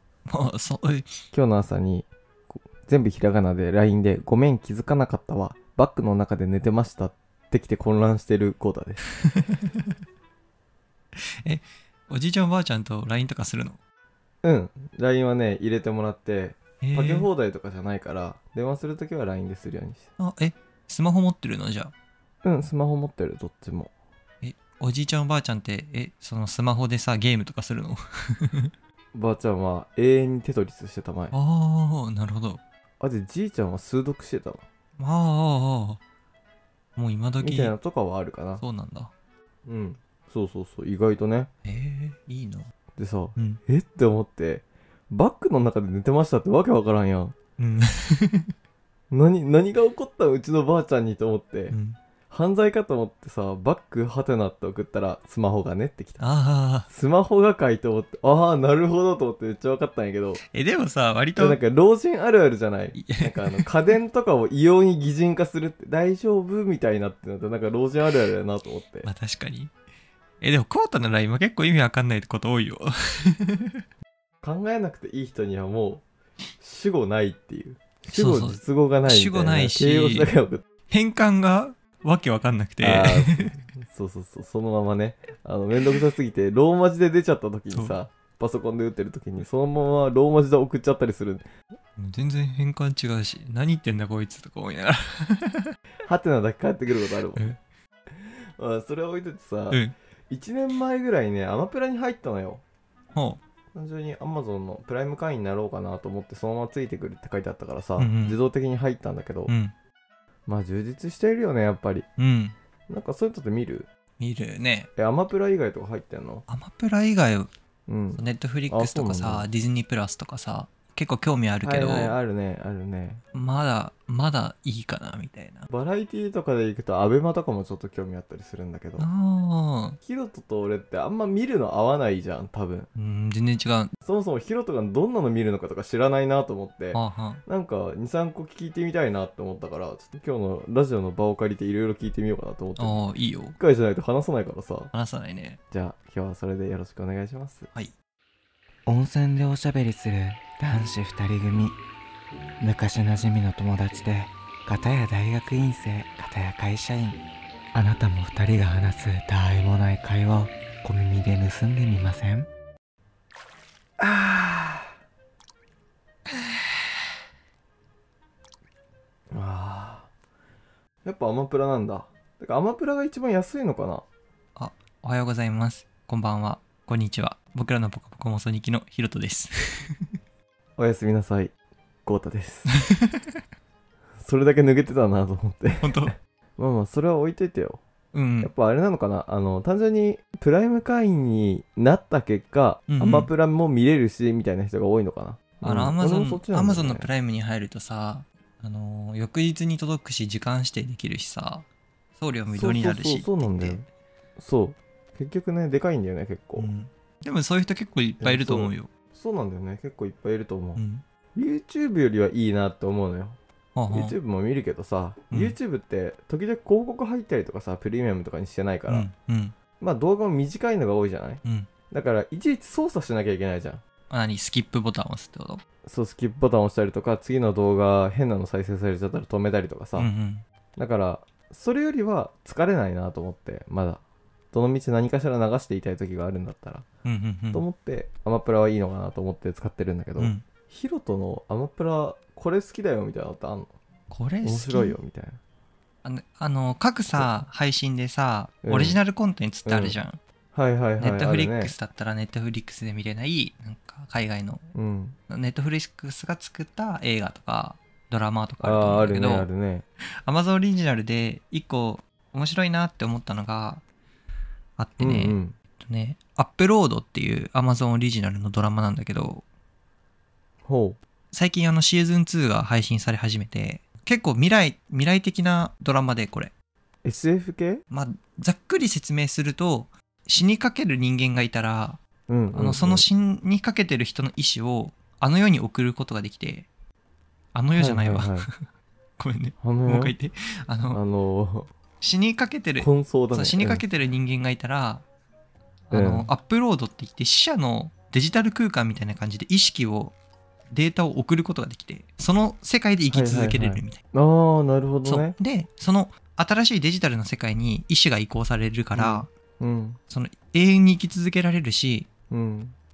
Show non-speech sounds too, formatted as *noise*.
*laughs* もうそういう今日の朝にこう全部ひらがなで LINE で「ごめん気づかなかったわバッグの中で寝てました」ってきて混乱してるコーダですおじいちゃんおばあちゃんと LINE とかするのうん LINE はね入れてもらってへえかけ放題とかじゃないから電話するときは LINE でするようにしてあえスマホ持ってるのじゃあうんスマホ持ってるどっちもえおじいちゃんおばあちゃんってえそのスマホでさゲームとかするのばあちゃんは永遠にテトリスしてた前ああなるほどあでじいちゃんは数読してたのあーあーあーもう今み時たいなとかはあるかなそうなんだうんそうそうそう意外とねへえいいなでさうんえって思ってバッグの中で寝てましたってわけわからんやんうん何何が起こったんうちのばあちゃんにと思って、うん犯罪かと思ってさバッグハテナって送ったらスマホがねってきた *laughs* ああスマホがかいと思ってああなるほどと思ってめっちゃわかったんやけどえでもさ割でもとなんか老人あるあるじゃないい *laughs* なんかあの家電とかを異様に擬人化するって大丈夫みたいなってなってなんか老人あるあるやなと思ってまあ確かにえでもコータの LINE は結構意味わかんないこと多いよ考えなくていい人にはもう主語ないっていう主そう語そう実語がないみたいな主語ないし形容詞だけ送って変換がわけわかんなくてあ *laughs* ーそうそうそうそのままねあの面倒くさすぎてローマ字で出ちゃった時にそさパソコンで打ってる時にそのままローマ字で送っちゃったりする全然変換違うし何言ってんだこいつとか思いながらハテナだけ返ってくることあるもうんん、あ、それは置いといてさ、うん1年前ぐらいねアマプラに入ったのよほ単純に Amazon のプライム会員になろうかなと思ってそのままついてくるって書いてあったからさ、うんうん自動的に入ったんだけど、ううんまあ充実しているよねやっぱりうんなんかそういうのって見る見るねえアマプラ以外とか入ってんのアマプラ以外うんネットフリックスとかあそうなんさディズニープラスとかさ結構興味あるけど、はいはいあるねあるねまだまだいいかなみたいなバラエティーとかで行くとアベマとかもちょっと興味あったりするんだけどあヒロトと俺ってあんま見るの合わないじゃん多分ーうん全然違うはそもそもヒロトがどんなの見るのかとか知らないなと思ってあはなんか23個聞いてみたいなって思ったからちょっと今日のラジオの場を借りていろいろ聞いてみようかなと思ってあ1あーいいよ回じゃないと話さないからさ話さないねじゃあ今日はそれでよろしくお願いし *sighs* ます温泉でおしゃべりする男子2人組昔なじみの友達で片や大学院生片や会社員あなたも2人が話すたあいもない会話を小耳で盗んでみませんあーあーやっぱアマプラなんだてかアマプラが一番安いのかなおはようございますこんばんはこんにちは僕らのポコポコ妄想日記のヒロトです *laughs* おやすみなさい豪太です *laughs* それだけ抜けてたなと思って *laughs* 本当まあまあそれは置いといてようやっんぱあれなのかなあの単純にプライム会員になった結果、うんうんアマプラも見れるしみたいな人が多いのかなあのアマゾンアマゾンのプラライムに入るとさあのー翌日に届くし時間指定できるしさ送料無料になるしそうそうそうそうなんってだよ言ってそう結局ねでかいんだよね結構、うんでもそういう人結構いっぱいいると思うよそうなんだよね結構いっぱいいると思う、うん YouTube よりはいいなって思うのよはあはあ YouTube も見るけどさ、うん YouTube って時々広告入ったりとかさプレミアムとかにしてないから、うんうんまあ動画も短いのが多いじゃないうんだからいちいち操作しなきゃいけないじゃんあ何スキップボタンを押すってことそうスキップボタン押したりとか次の動画変なの再生されちゃったら止めたりとかさ、うんうんだからそれよりは疲れないなと思ってまだどの道何かしら流していたい時があるんだったら、うんうんうんと思ってアマプラはいいのかなと思って使ってるんだけど、うんヒロトのアマプラこれ好きだよみたいなのってあんのこれ好き面白いよみたいなあのあの各さ配信でさうんオリジナルコンテンツってあるじゃんはいはいはいネットあフるリッねクスだったらネットフリックスで見れないなんか海外のうんネットフリックスが作った映画とかドラマとかああるとあーあ思うるんだけねあどるね Amazon オリジナルで一個面白いなって思ったのがあってうんうね、んえっとね、アップロードっていう Amazon オリジナルのドラマなんだけど、ほ最近あのシーズン2が配信され始めて、結構未来、未来的なドラマでこれ。う SF 系まあ、ざっくり説明すると、死にかける人間がいたら、うんうんあの、その死にかけてる人の意思を、あの世に送ることができて、あの世じゃないわ。はははごめんね。あのもう一回言って。ああの、の死にかけてーる、混走だそねう死にかけてる人間がいたら、あの、うんアップロードって言って死者のデジタル空間みたいな感じで意識をデータを送ることができてその世界で生き続けれるみたいな、あーなるほどそうねでその新しいデジタルの世界に意思が移行されるから、うんその永遠に生き続けられるし、うん